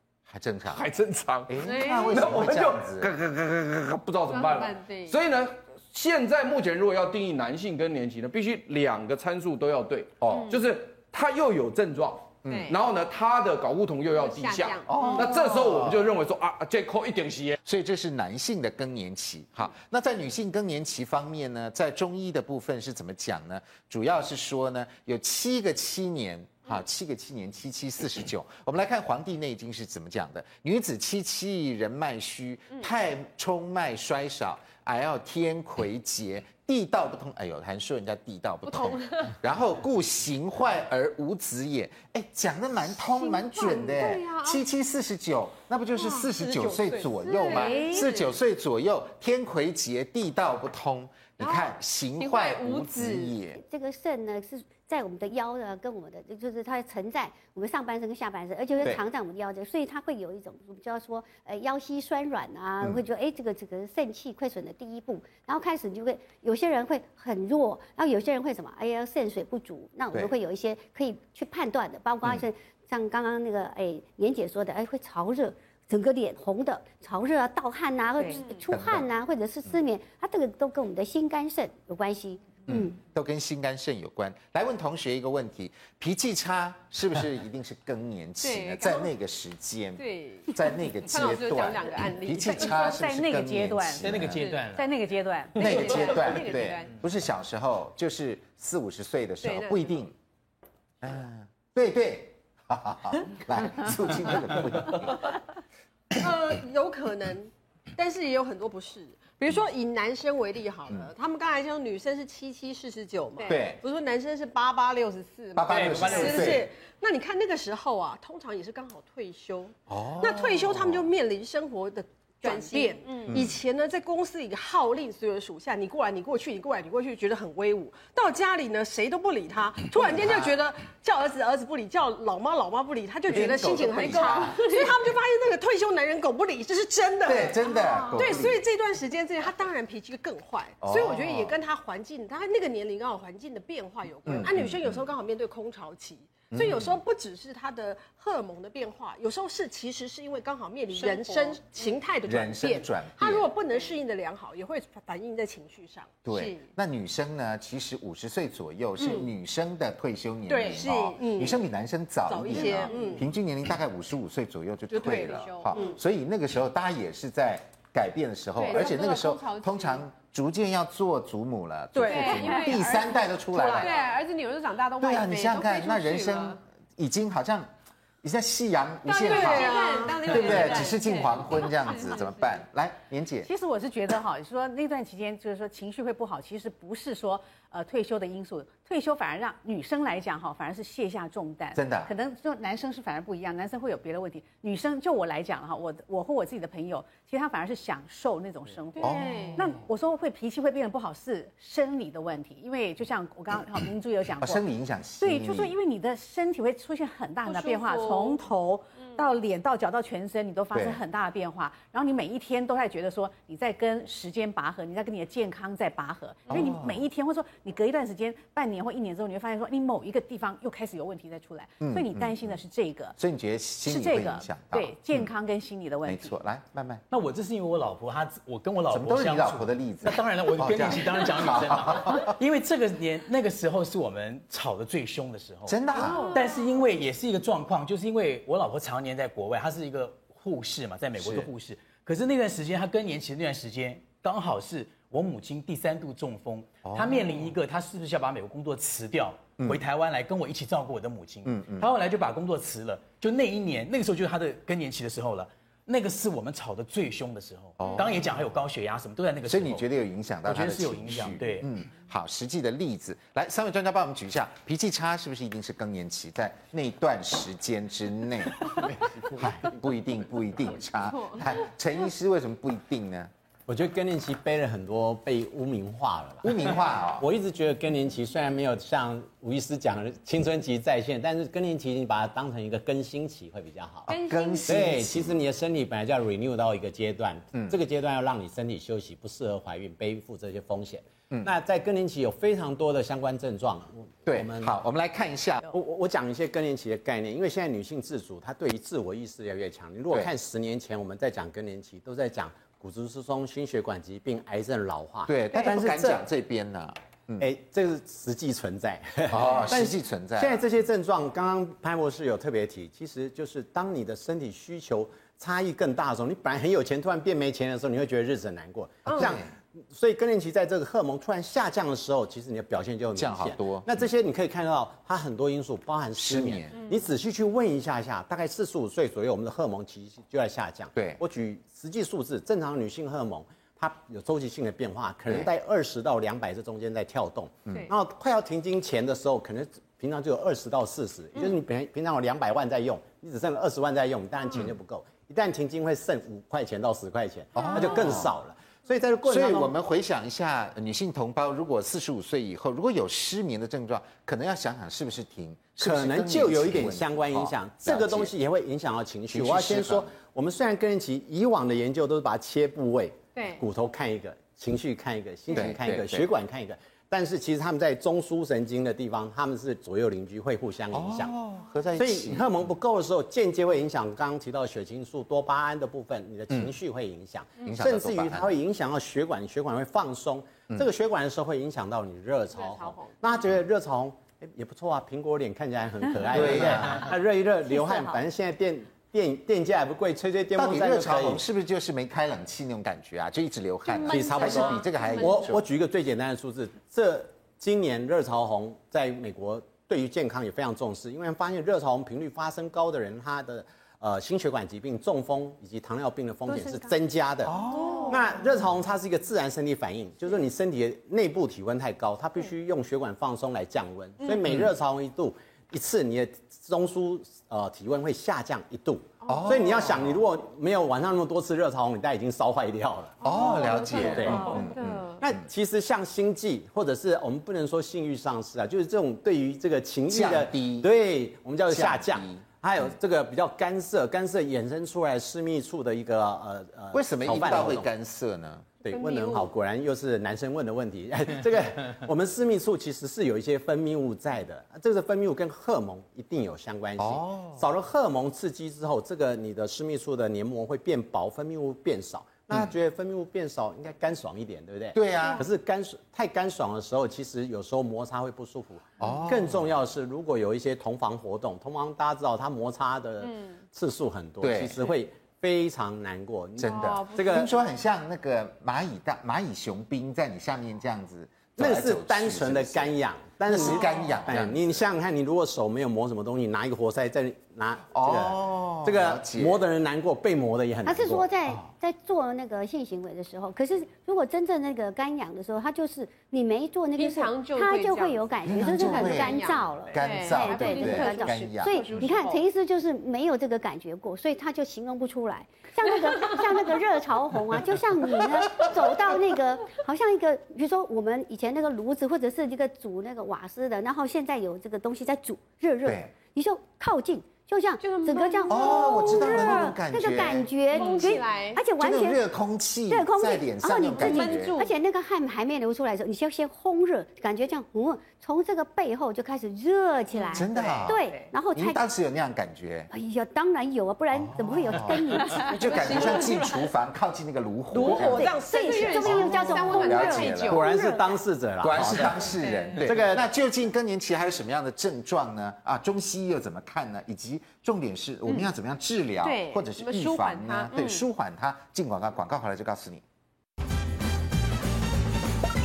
还正常。还正常，哎，那为什那么我会们这就样子？咯咯咯咯咯咯不知道怎么办了不知道怎么办。对所以呢，现在目前如果要定义男性更年期呢，必须两个参数都要对哦，就是他又有症状。对然后呢，他的睾固酮又要低下下降，哦，那这时候我们就认为说啊，这扣一顶席，所以这是男性的更年期。好，那在女性更年期方面呢，在中医的部分是怎么讲呢？主要是说呢，有七个七年。好，七个七年，七七四十九。我们来看《黄帝内经》是怎么讲的：女子七七，人脉虚，嗯太冲脉衰少，癌要天魁竭，地道不通。哎呦，还说人家地道不通。然后故行坏而无子也。哎，讲的蛮通蛮准的。对呀七七四十九，那不就是四十九岁49左右吗？四十九岁左右，天魁竭，地道不通。你看，行坏无子也。这个肾呢是在我们的腰呢，跟我们的就是它承载我们上半身跟下半身，而且对会藏在我们的腰这，所以它会有一种我们叫说呃腰膝酸软啊，嗯会觉得哎这个这个肾气亏损的第一步，然后开始你就会有些人会很弱，然后有些人会什么哎呀肾水不足，那我对嗯们会有一些可以去判断的，包括是像刚刚那个哎妍姐说的哎会潮热。整个脸红的，潮热啊，盗汗啊，会对出汗啊，或者是失嗯眠，它这个都跟我们的心肝肾有关系。嗯都跟心肝肾有关。来问同学一个问题：脾气差是不是一定是更年期呢？对在那个时间，对，在那个阶潘老师有段讲两个案，例脾气差是不是在那个更年阶段期呢在那个阶段了，在那个阶段，那个阶段，那个阶对段，不是小时候，就是四五十岁的时候对那，个不一定。嗯，对对， 哈哈哈，来肃清这个不一定。呃，有可能，但是也有很多不是。比如说以男生为例好了，他们刚才说女生是七七四十九嘛， 对不是说男生是八八六十四八嘛，八六十对是四不岁是，？那你看那个时候啊，通常也是刚好退休，哦那退休他们就面临生活的。转变，嗯，以前呢，在公司里号令所有的属下，你过来，你过去，你过来，你过去，觉得很威武。到家里呢，谁都不 理他，突然间就觉得叫儿子儿子不理，叫老妈老妈不理，他就觉得心情很差，所以他们就发现那个退休男人狗不理，这是真的。对，真的，狗对，不理所以这段时间之内，他当然脾气更坏，嗯哦所以我觉得也跟他环境，他那个年龄刚好环境的变化有嗯关。啊，女生有时候刚好面对空巢期。所以有时候不只是她的荷尔蒙的变化，有时候是其实是因为刚好面临人生形态的转人生的变，转变她如果不能适应的良好，也会反映在情绪上。对，那女生呢？其实五十岁左右是女生的退休年龄、哦对是嗯女生比男生早早一一点、哦些嗯平均年龄大概五十五岁左右就就退退了休，好、所以那个时候大家也是在改变的时候对，而且那个时候差不多通空巢常期逐渐要做祖母了，祖父对祖母因为第三代都出来啊了，对，儿子女儿都长大都对外啊，飞你想想看，那人生已经好像已经在夕阳无限好，对啊到六对个不阶段对？只是近黄昏这样子，怎么办？来，年姐，其实我是觉得哈，说那段期间就是说情绪会不好，其实不是说呃退休的因素，退休反而让女生来讲哈，反而是卸下重担。真的啊可能就男生是反而不一样，男生会有别的问题。女生就我来讲哈，我我或我自己的朋友，其实他反而是享受那种生活。哦那我说会脾气会变得不好是生理的问题，因为就像我刚刚好明珠有讲哦，过，生理影响细对，腻就说因为你的身体会出现很大很大变化，不舒服从头到脸到脚到全身，你都发嗯对生很大的变化。然后你每一天都在觉得说你在跟时间拔河，你在跟你的健康在拔河，因为你哦每一天或者说你隔一段时间、半年或一年之后，你会发现说你某一个地方又开始有问题再出来，所以你担心的是这个，所以你觉得嗯心是理会这个影响，到？嗯对健康跟心理的问没题。错。来，慢慢，那我这是因为我老婆，她我跟我老怎么都婆是相你处，老婆的例子那。当然了，我哦跟这样你起当然讲女 生嘛，因为这个年那个时候是我们吵得最凶的时候。真的啊但是因为也是一个状况，就是因为我老婆常年在国外，她是一个护士嘛，在美国是做护士。可是那段时间，她更年期那段时间，刚好是我母亲第三度中风，哦她面临一个她是不是要把美国工作辞掉，嗯回台湾来跟我一起照顾我的母亲。嗯嗯。她后来就把工作辞了，就那一年，那个时候就是她的更年期的时候了。那个是我们吵得最凶的时候，刚刚也讲还有高血压什么都在那个时哦所候。以你觉得有影响到哦我觉他得的是有情影绪响对嗯，好，实际的例子，来，三位专家帮我们举一下，脾气差是不是一定是更年期在那段时间之 内？嗨不一定，不一定差。来，陈医师为什么不一定呢？我觉得更年期背了很多被污名化了啦。污名化哦，我一直觉得更年期虽然没有像吴医师讲的青春期再现，但是更年期你把它当成一个更新期会比较好。更新嗯对，其实你的身体本来就要 renew 到一个阶段，这个阶段要让你身体休息，不适合怀孕，背负这些风险。那在更年期有非常多的相关症状，我嗯对我，们好，我们来看一下，我我我讲一些更年期的概念，因为现在女性自主，她对于自我意识越来越强。你如果对看十年前我们在讲更年期，都在讲骨质疏松、心血管疾病、癌症、老化，哎对，大家但不是敢这讲这边呢，哎，这是实际存在。哦，但实是际存在。现在这些症状，刚刚潘博士有特别提，其实就是当你的身体需求差异更大的时候，你本来很有钱，突然变没钱的时候，你会觉得日子很难过。哦这样，所以更年期在这个荷尔蒙突然下降的时候，其实你的表现就很明降好显多那这些你可以看到，它很多因素，包含失失眠眠。嗯你仔细去问一下下，大概四十五岁左右，我们的荷尔蒙其实就在下降。对我举实际数字，正常女性荷尔蒙。它有周期性的变化，可能在二十到两百这中间在跳动。嗯对然后快要停经前的时候，可能平常就有二十到四十，嗯也就是你平平常有两百万在用，你只剩了二十万在用，你当然钱就不够。嗯一旦停经会剩五块钱到十块钱，那就更少了。所以在这过哦所程当以中，我们回想一下，呃女性同胞如果四十五岁以后，如果有失眠的症状，可能要想想是不是停，是不是可能更就有一年期的点问题相关影哦响了，这个解东西也会影响到情绪。情绪我要先失衡说，我们虽然更年期以往的研究都是把它切部位，对骨头看一个，情绪看一个，心情看一对个，对血管看一个，但是其实他们在中枢神经的地方，他们是左右邻居，会互相影哦响。合在一所起。以荷尔蒙不够的时候，间接会影响刚刚提到血清素、多巴胺的部分，你的情绪会影响，影响到嗯甚多至巴胺于它会影响到血管，血管会放松，这个血管的时候会影响到你热潮热潮红红。那他觉得热潮红诶也不错啊，苹果脸看起来很可爱，对对不对呀？那热一 热，流汗气色，好反正现在电电电价也不贵，吹吹电到风底扇热就可潮以红。是不是就是没开冷气那种感觉啊？就一直流汗、啊，其实差不还多是比这个还严我我重。举一个最简单的数字，这今年热潮红在美国对于健康也非常重视，因为发现热潮红频率发生高的人，他的呃心血管疾病、中风以及糖尿病的风险是增加的。哦，那热潮红它是一个自然身体反应，就是说你身体的内部体温太高，它必须用血管放松来降温，所以每热潮红一度。一次你的中枢呃体温会下降一度，所以你要想，你如果没有晚上那么多次热潮红，你大概已经烧坏掉了。哦，了解。对嗯真的那其实像心悸，或者是我们不能说性欲丧失啊，就是这种对于这个情欲的降低对我们叫做下降降低，嗯还有这个比较干涉，干涉衍生出来私密处的一个呃呃，为什么炒阴饭道的活会动？干涩呢？对，问得很好，果然又是男生问的问题。哎这个 我们私密处其实是有一些分泌物在的，这个分泌物跟荷尔蒙一定有相关性。哦少了荷尔蒙刺激之后，这个你的私密处的黏膜会变薄，分泌物变少。那他觉得分泌物变少，应该干爽一点，对不对？对啊可是干爽太干爽的时候，其实有时候摩擦会不舒服。哦。更重要的是，如果有一些同房活动，同房大家知道它摩擦的次数很多，嗯对其实会非常难过。真的，这个听说很像那个蚂蚁大蚂蚁雄兵在你下面这样子走那来走个去，是单纯的是不是干痒，但那是是干痒这哎样，你想想看，你如果手没有磨什么东西，拿一个活塞在拿哦这个了这解个磨的人难过，被磨的也很他难过。啊是说在在做那个性行为的时候，可是如果真正那个干痒的时候，他就是你没做那个事平常就，会他这就样会有感觉，就是很干燥哎了。干燥，对对不对对？干燥干痒所。以你看，陈医师就是没有这个感觉过，所以他就形容不出来。像那个像那个热潮红啊，就像你呢走到那个，好像一个，比如说我们以前那个炉子或者是一个煮那个瓦斯的，然后现在有这个东西在煮热热对，你就靠近，就像就是整个这样哦我知道热了那种感那个觉感觉，封起来而且完就那种全热空气对，空气在脸，上然后那种你自感己觉，而且那个汗还没流出来的时候，你就先烘热，感觉这样，嗯，从这个背后就开始热起来，真的啊对，然后您才，当时有那样感觉，哎呀，当然有啊，不哦然怎么会有 跟你？啊就感觉像进厨房靠近那个炉火，炉这火这样样所以深入这边又叫做三烘温暖了热，解了久果然是当事者啦，果然是好当事人。对这个那究竟更年期还有什么样的症状呢？啊，中西医又怎么看呢？以及重点是我们要怎么样治疗，嗯对或者是怎么预舒缓防呢？它对，嗯舒缓它。进广告，广告回来就告诉你。